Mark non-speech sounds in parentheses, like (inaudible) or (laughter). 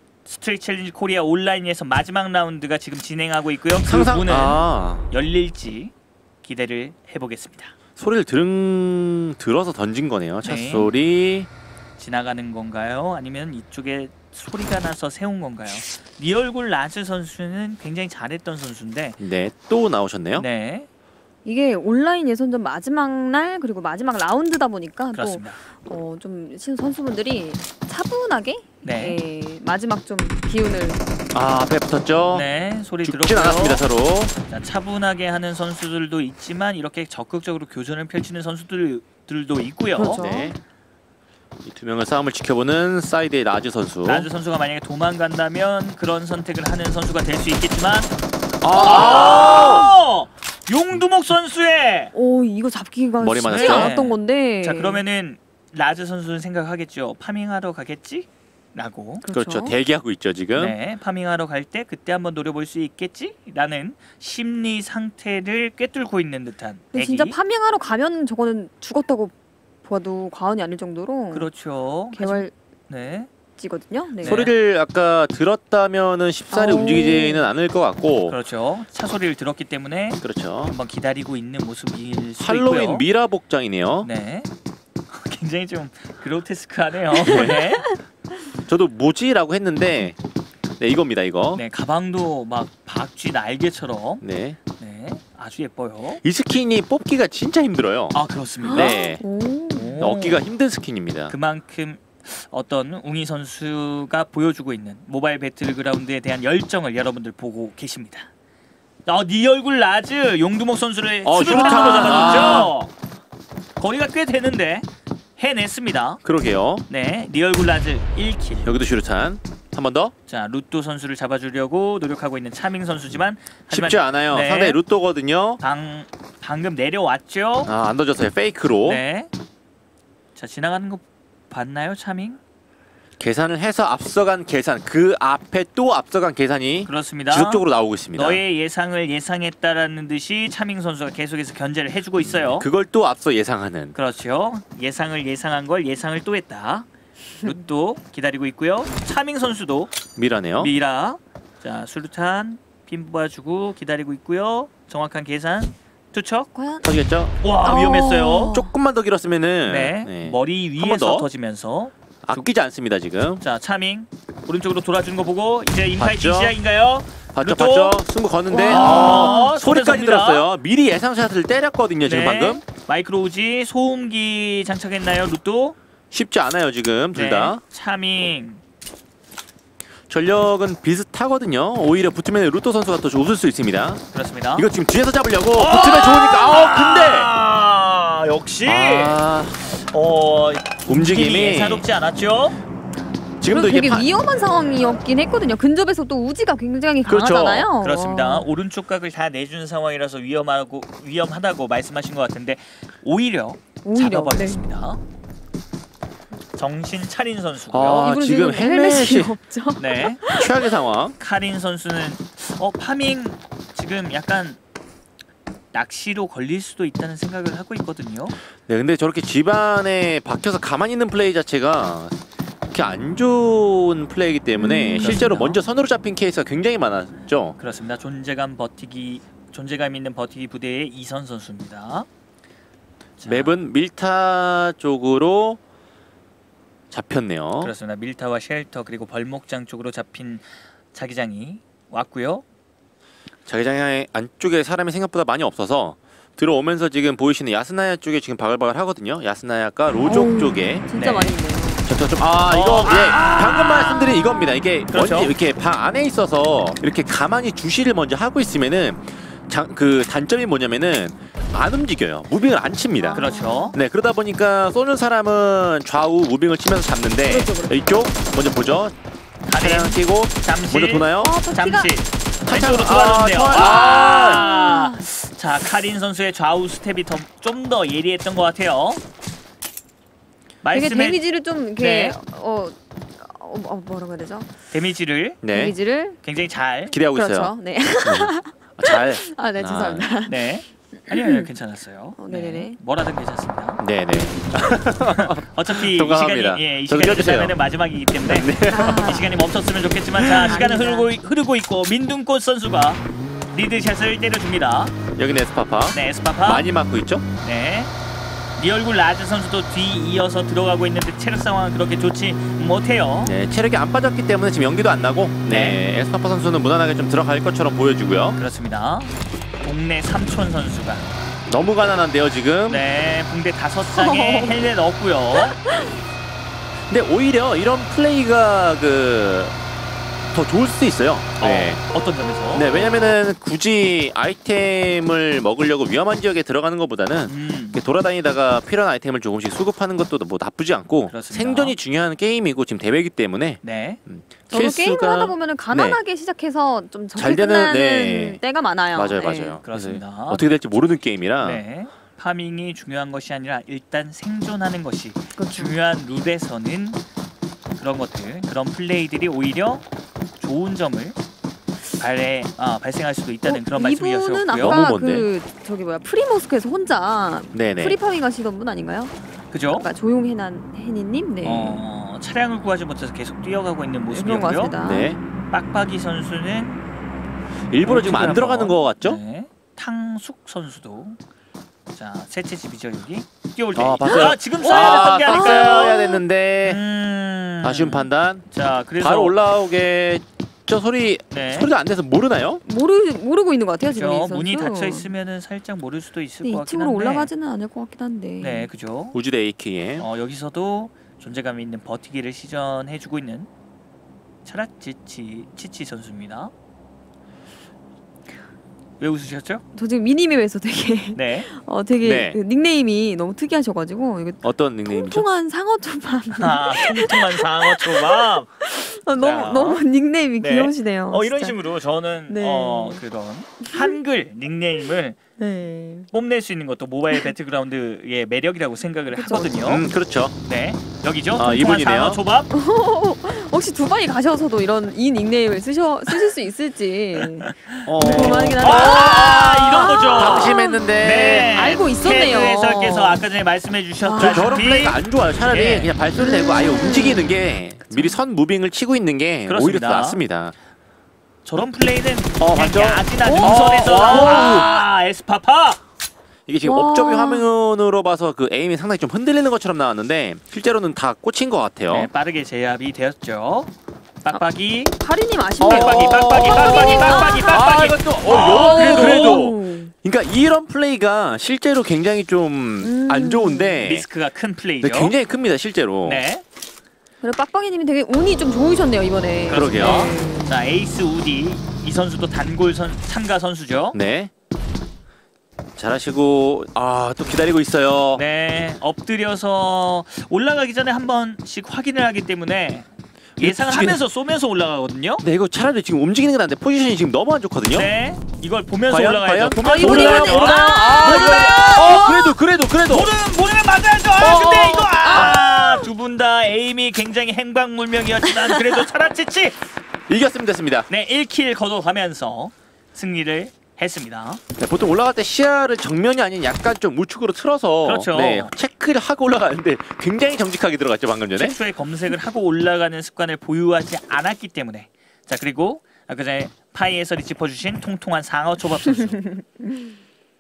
스트레이트 챌린지 코리아 온라인에서 마지막 라운드가 지금 진행하고 있고요. 그 상상 문은 아 열릴지 기대를 해보겠습니다. 소리를 들은 들어서 던진 거네요. 차 네. 소리. 지나가는 건가요? 아니면 이쪽에 소리가 나서 세운 건가요? 네 얼굴 라즈 선수는 굉장히 잘했던 선수인데 네, 또 나오셨네요. 네 이게 온라인 예선전 마지막 날 그리고 마지막 라운드다 보니까. 또어좀 선수분들이 차분하게 네. 예, 마지막 좀 기운을 아, 앞에 붙었죠. 네 소리 들었고요. 않았습니다, 서로. 자, 차분하게 하는 선수들도 있지만 이렇게 적극적으로 교전을 펼치는 선수들도 있고요. 그렇죠. 네. 이두 명의 싸움을 지켜보는 사이드의 라즈 선수. 라즈 선수가 만약에 도망간다면 그런 선택을 하는 선수가 될 수 있겠지만 아! 아! 용두목 선수의 오 이거 잡기가 머리 쉽지 맞았죠? 않았던 건데 자 그러면은 라즈 선수는 생각하겠죠. 파밍하러 가겠지? 라고. 그렇죠. 대기하고 있죠, 지금. 네, 파밍하러 갈 때 그때 한번 노려볼 수 있겠지? 라는 심리 상태를 꿰뚫고 있는 듯한 근데 애기. 진짜 파밍하러 가면 저거는 죽었다고 봐도 과언이 아닐 정도로 그렇죠. 개활 지거든요. 네. 네. 소리를 아까 들었다면은 쉽사리. 움직이지는 않을 것 같고. 그렇죠. 차 소리를 들었기 때문에 그렇죠. 한번 기다리고 있는 모습일 수도 할로윈 있고요. 미라 복장이네요. 네. (laughs) 굉장히 좀 그로테스크하네요. 네. 저도 뭐지라고 했는데 네, 이겁니다, 이거. 네, 가방도 막 박쥐 날개처럼 네. 네, 아주 예뻐요. 이 스킨이 뽑기가 진짜 힘들어요. 아 그렇습니다. 네. 오. 오. 얻기가 힘든 스킨입니다. 그만큼 어떤 웅이 선수가 보여주고 있는 모바일 배틀그라운드에 대한 열정을 여러분들 보고 계십니다. 어, 네 얼굴 라즈 용두목 선수를 어, 수류탄으로 수류탄. 잡아줬죠. 거리가 꽤 되는데 해냈습니다. 그러게요. 네, 네 얼굴 라즈 1킬. 여기도 슈르탄. 한 번 더. 자, 루또 선수를 잡아주려고 노력하고 있는 차밍 선수지만 쉽지 않아요. 네. 상당히 루또거든요. 방 방금 내려왔죠. 아, 안 던졌어요. 페이크로. 네. 자, 지나가는 거 봤나요, 차밍? 계산을 해서 앞서간 계산. 그 앞에 또 앞서간 계산이 그렇습니다. 지속적으로 나오고 있습니다. 너의 예상을 예상했다라는 듯이 차밍 선수가 계속해서 견제를 해주고 있어요. 그걸 또 앞서 예상하는. 그렇죠. 예상을 예상한 걸 예상을 또 했다. 룻도 기다리고 있고요. 차밍 선수도 미라네요. 미라. 자 수류탄 핀 뽑아주고 기다리고 있고요. 정확한 계산 투척. 과연 터지겠죠? 와 어. 위험했어요. 조금만 더 길었으면은 네. 네. 머리 위에서 더. 터지면서 아끼지 않습니다 지금. 자 차밍 오른쪽으로 돌아주는 거 보고 이제 인파이팅 봤죠? 시작인가요? 봤죠, 루또. 봤죠. 승부 거는데 와, 어, 소리까지 섭니다. 들었어요. 미리 예상샷을 때렸거든요 지금 네. 방금. 마이크로 우지 소음기 장착했나요, 루또? 쉽지 않아요 지금 둘 네. 다. 차밍. 전력은 비슷하거든요. 오히려 붙으면 루토 선수가 더 웃을 수 있습니다. 그렇습니다. 이거 지금 뒤에서 잡으려고 붙으면 좋으니까. 아 근데 아, 역시 아, 어 움직임이 예사롭지 않았죠. 지금도 되게 파... 위험한 상황이었긴 했거든요. 근접에서 또 우지가 굉장히 그렇죠. 강하잖아요. 그렇습니다. 오른쪽 각을 다 내준 상황이라서 위험하고 위험하다고 말씀하신 것 같은데 오히려, 오히려, 잡아버렸습니다. 정신 차린 선수고요. 아, 이분은 지금 헬멧이 헬멧이 (laughs) 없죠. 네, 최악의 상황. 카린 선수는 어 파밍 지금 약간 낚시로 걸릴 수도 있다는 생각을 하고 있거든요. 네, 근데 저렇게 집안에 박혀서 가만히 있는 플레이 자체가 그렇게 안 좋은 플레이이기 때문에 음, 실제로. 먼저 선으로 잡힌 케이스가 굉장히 많았죠. 그렇습니다. 존재감 버티기 존재감 있는 버티기 부대의 이선 선수입니다. 자, 맵은 밀타 쪽으로 잡혔네요. 그렇습니다. 밀타와 쉘터 그리고 벌목장 쪽으로 잡힌 자기장이 왔고요. 자기장의 안쪽에 사람이 생각보다 많이 없어서 들어오면서 지금 보이시는 야스나야 쪽에 지금 바글바글 하거든요. 야스나야가 로족 쪽에 진짜 네. 많이 있네요. 저저 좀 아 이거 어, 예 아. 방금 말씀드린 이겁니다. 이게 그렇죠. 먼저 이렇게 방 안에 있어서 이렇게 가만히 주시를 먼저 하고 있으면은 장, 그 단점이 뭐냐면은 안 움직여요. 무빙을 안 칩니다. 그렇죠. 네 그러다 보니까 쏘는 사람은 좌우 무빙을 치면서 잡는데 그렇죠, 그렇죠. 이쪽 먼저 보죠. 차량 끼고 잠시 먼저 도나요? 어, 잠시 왼쪽으로 아, 도와줬네요. 좋아요. 아, 자 카린 선수의 좌우 스텝이 좀더 예리했던 것 같아요. 되게 말씀의 데미지를 좀 이렇게 네. 어, 어, 어 뭐라고 해야 되죠? 데미지를 네 데미지를 굉장히 잘. 기대하고 그렇죠. 있어요. 네. 잘. (laughs) 아, 네, 아. 죄송합니다. 네. 아니요, 아니요, 괜찮았어요. 어, 네네 네. 뭐라든 괜찮습니다. 네네. (laughs) 어차피 이 동감합니다. 시간이 예, 이 시간이 마지막이기 때문에 아. 이 시간이 멈췄으면 좋겠지만 자 시간은 아닙니다. 흐르고 흐르고 있고 민둥꽃 선수가 리드샷을 때려줍니다. 여기는 에스파파. 네, 에스파파. 많이 맞고 있죠? 네. 리얼굴 라즈 선수도 뒤 이어서 들어가고 있는데 체력 상황은 그렇게 좋지 못해요. 네, 체력이 안 빠졌기 때문에 지금 연기도 안 나고 네, 에스파파 선수는 무난하게 좀 들어갈 것처럼 보여주고요. 그렇습니다. 동네 삼촌 선수가 너무 가난한데요 지금. 네 붕대 다섯 장에 (laughs) 헬멧 없고요. 근데 오히려 이런 플레이가 그 더 좋을 수 있어요. 네. 어, 어떤 점에서? 네, 왜냐면은 굳이 아이템을 먹으려고 위험한 지역에 들어가는 것보다는 음, 이렇게 돌아다니다가 필요한 아이템을 조금씩 수급하는 것도 뭐 나쁘지 않고 그렇습니다. 생존이 중요한 게임이고 지금 대회이기 때문에 네. 저도 게임을 킬수가- 하다 보면은 가난하게 시작해서 좀 적게 잘 되는, 끝나는 네. 때가 많아요. 맞아요, 네. 맞아요. 그렇습니다. 그래서 어떻게 될지 모르는 게임이라 네. 파밍이 중요한 것이 아니라 일단 생존하는 것이 그렇죠. 중요한 룰에서는 그런 것들, 그런 플레이들이 오히려 좋은 점을 발에 아, 발생할 수도 있다는 그런 어, 이분은 말씀이셨고요. 아까 너무. 그 저기 뭐야 프리모스크에서 혼자 네네. 프리파밍 하시던 분 아닌가요? 그죠? 아까 조용해난 해니님, 네. 어, 차량을 구하지 못해서 계속 뛰어가고 있는 네, 그런 것 모습이었고요. 네. 빡빡이 선수는 일부러 지금 안 들어가는 거 같죠? 네. 탕숙 선수도 자 셋째 집이죠 여기 뛰어올 때. 아, 봤어요. 아, 지금 됐던 게 아, 됐는데 음. 아쉬운 판단. 자 그래서 바로 올라오게 저 소리 네. 소리도 안 내서 모르나요? 모르 모르고 있는 것 같아요 지금 이 그죠. 선수. 문이 닫혀 있으면은 살짝 모를 수도 있을 네, 것이 같긴 팀으로 한데. 올라가지는 않을 것 같긴 한데. 네, 그죠. 우주대 AK에 어, 여기서도 존재감 있는 버티기를 시전해주고 있는 차라치치 치치 선수입니다. 왜 웃으셨죠? 저 지금 미니맵에서 되게 (laughs) 네. 어 되게 네. 그 닉네임이 너무 특이하셔가지고 이거 어떤 닉네임이죠? 통통한 상어 초밥 (laughs) 아, 통통한 상어 초밥. 어, 너무 자. 너무 닉네임이 네. 귀여우시네요. 어 이런 진짜. 식으로 저는 네. 어 그런 한글 닉네임을 네. 뽐낼 수 있는 것도 모바일 배틀그라운드의 매력이라고 생각을 그쵸, 하거든요. 음 그렇죠. 네, 여기죠. 아, 이분이네요. 초밥. (laughs) 혹시 두바이 가셔서도 이런 이 닉네임을 쓰셔 쓰실 수 있을지 어... 궁금하긴 한데. 아, 이런 거죠. 방심했는데 네, 알고 있었네요. 해설께서 아까 전에 말씀해 저 주셨다시피 저런 플레이가 안 좋아요. 차라리 예. 그냥 발소리 내고 아예 움직이는 게 미리 선 무빙을 치고 있는 게 오히려 그렇습니다. 더 낫습니다. 저런 플레이는 어, 그냥 맞죠? 야지나 오, 능선에서 오. 아, 에스파파. 이게 지금 와. 업적이 화면으로 봐서 그 에임이 상당히 좀 흔들리는 것처럼 나왔는데 실제로는 다 꽂힌 것 같아요. 네, 빠르게 제압이 되었죠. 빡빡이, 카리님 아쉽네요. 빡빡이, 빡빡이, 빡빡이, 빡빡이, 아 빡빡이. 이것도 어, 그래도 그래도 오. 그러니까 이런 플레이가 실제로 굉장히 좀안 음. 좋은데 리스크가 큰 플레이죠. 네, 굉장히 큽니다 실제로. 네. 그리고 빡빡이님이 되게 운이 좀 좋으셨네요 이번에. 그러게요. 네. 자, 에이스 우디 이 선수도 단골 선 참가 선수죠. 네. 잘하시고 아 또 기다리고 있어요. 네, 엎드려서 올라가기 전에 한 번씩 확인을 하기 때문에 예상을 지금- 하면서 쏘면서 올라가거든요. 네 이거 차라리 지금 움직이는 게 나은데 포지션이 지금 너무 안 좋거든요. 네, 이걸 보면서 과연 올라가야죠. 과연 보면서 이거 모르나요? 이거는-? 아, 모르나요? 이거- 어 그래도 그래도 그래도 모르는 모르면 맞아야죠. 아, 어, 근데 어, 이거 아, 두 분 다 에임이 굉장히 행방불명이었지만 그래도 차라치치 이겼으면 됐습니다. 네 1킬 거둬가면서 승리를 했습니다. 네, 보통 올라갈 때 시야를 정면이 아닌 약간 좀 우측으로 틀어서 그렇죠. 네, 체크를 하고 올라가는데 굉장히 정직하게 들어갔죠 방금 전에. 최초의 검색을 하고 올라가는 습관을 보유하지 않았기 때문에 자 그리고 아까 전에 파이에서 리치퍼주신 통통한 상어 초밥 선수 (laughs)